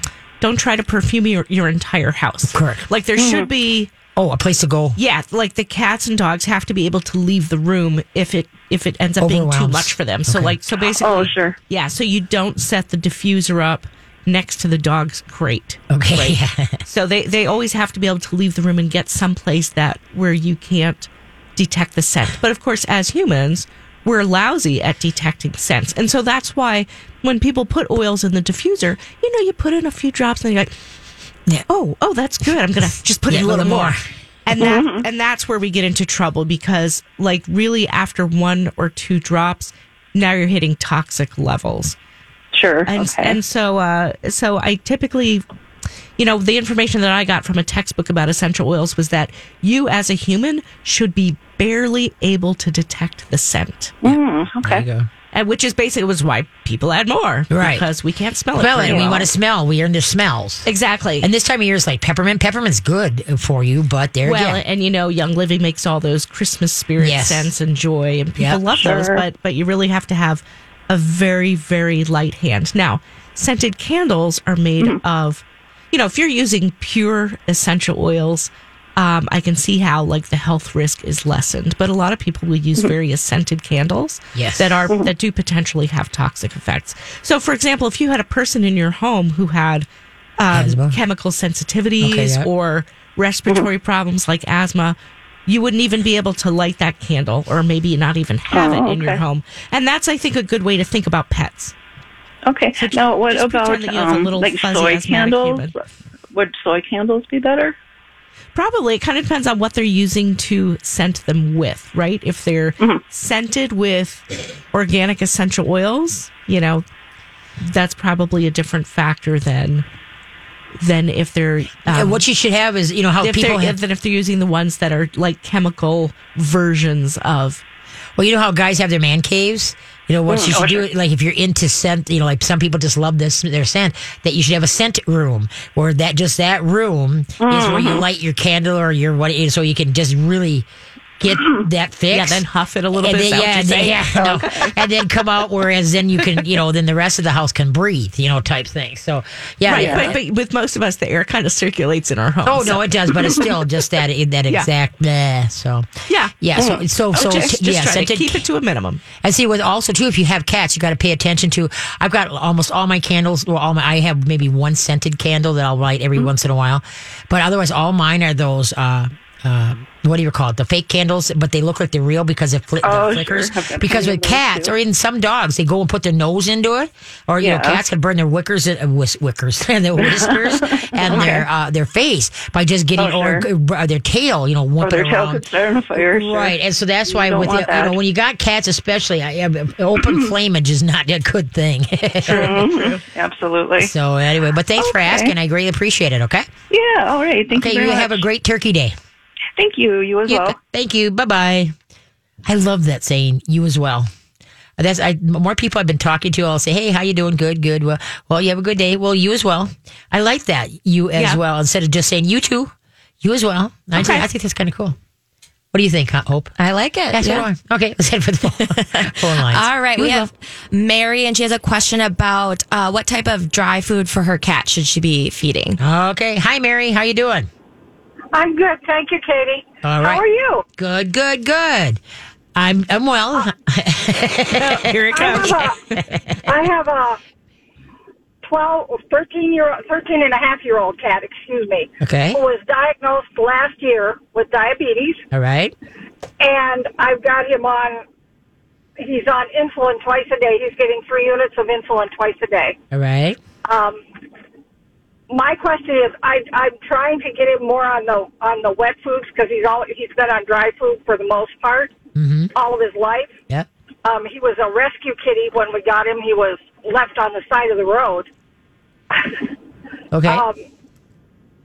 don't try to perfume your, your entire house. Correct. Like there should be, Oh, a place to go. yeah, like the cats and dogs have to be able to leave the room if it if it ends up being too much for them. So Okay. like so basically, Oh, sure. yeah. So you don't set the diffuser up next to the dog's crate. Okay. So they, they always have to be able to leave the room and get someplace that where you can't detect the scent. But of course, as humans, we're lousy at detecting scents. And so that's why when people put oils in the diffuser, you know, you put in a few drops and you're like, Yeah. oh, oh, that's good. I'm going to just put Yeah, in a little more. And Mm-hmm. that and that's where we get into trouble because like really after one or two drops, now you're hitting toxic levels Sure. and okay. and so uh, so I typically, you know, the information that I got from a textbook about essential oils was that you as a human should be barely able to detect the scent, Mm, There okay. You go. and which is basically was why people add more, Right. Because we can't smell it. Smell it. and We well. want to smell. We are into smells. exactly. And this time of year is like peppermint. Peppermint's good for you, but there well, again. and you know, Young Living makes all those Christmas spirit Yes. scents and joy, and people Yep. love those. But but you really have to have a very very light hand. Now, scented candles are made mm-hmm. of, you know, if you're using pure essential oils. Um, I can see how like the health risk is lessened, but a lot of people will use various scented candles Yes. that are that do potentially have toxic effects. So, for example, if you had a person in your home who had um, chemical sensitivities Okay, yeah. or respiratory problems like asthma, you wouldn't even be able to light that candle or maybe not even have Oh, it in your home. And that's, I think, a good way to think about pets. Okay. So ju- now, what about pretend that you have a um, little like soy candles? human. Would soy candles be better? Probably. It kind of depends on what they're using to scent them with, right? If they're scented with organic essential oils, you know, that's probably a different factor than than if they're um, And what you should have is, you know, how if people they're, have, than if they're using the ones that are like chemical versions of. well, you know how guys have their man caves? You know, what mm. you should do, like if you're into scent, you know, like some people just love this, their scent, that you should have a scent room or that, just that room is where you mm-hmm. light your candle or your what, so you can just really get that fixed. Yeah, then huff it a little and bit. Then, yeah, and then, yeah, no. and then come out. Whereas then you can, you know, then the rest of the house can breathe, you know, type thing. So yeah, Right, yeah. but, but with most of us, the air kind of circulates in our home. Oh no, it does, but it's still just that in that Yeah. exact. bleh, so yeah, yeah, so so so Oh, just, just yeah, to keep it to a minimum. and see with also too, if you have cats, you got to pay attention to. I've got almost all my candles. Well, all my I have maybe one scented candle that I'll light every once in a while, but otherwise all mine are those. uh uh, what do you call it? The fake candles, but they look like they're real because it fli- Oh, the sure. flickers. I've Because with cats too. or even some dogs, they go and put their nose into it, or you know, cats can burn their wickers, uh, whis- wickers, and their whiskers, and their uh, their face by just getting Oh, or sure. uh, their tail, you know, whipping their tail could start on fire. Sure. Right, and so that's why don't with the, you know when you got cats, especially, I, open flammage is not a good thing. Mhm. Absolutely. so anyway, but thanks for asking. I greatly appreciate it. Okay. Yeah. All right. Thank Okay. you You, much. have a great Turkey Day. Thank you. You as You- well. Thank you. Bye bye. I love that saying. You as well. That's I. More people I've been talking to, I'll say, "Hey, how you doing? Good, good. Well, well, you have a good day. Well, you as well. I like that. You as Yeah. well instead of just saying you too. You as well. I, think, Okay. I think that's kind of cool. What do you think, Hope? I like it. That's yeah. Okay, let's head for the phone, phone lines. All right, we as have Mary, and she has a question about uh, what type of dry food for her cat should she be feeding. Okay. Hi, Mary. How you doing? I'm good, thank you, Katie. All right. How are you? Good, good, good. I'm I'm well. Here it I comes. have a, I have a 12, 13 year, 13 and a half year old cat, excuse me, Okay. who was diagnosed last year with diabetes, All right. and I've got him on. He's on insulin twice a day. He's getting three units of insulin twice a day. All right. Um, my question is, I, I'm trying to get him more on the on the wet foods because he's all he's been on dry food for the most part, all of his life. Yep. Um, he was a rescue kitty when we got him. He was left on the side of the road. Okay. Um,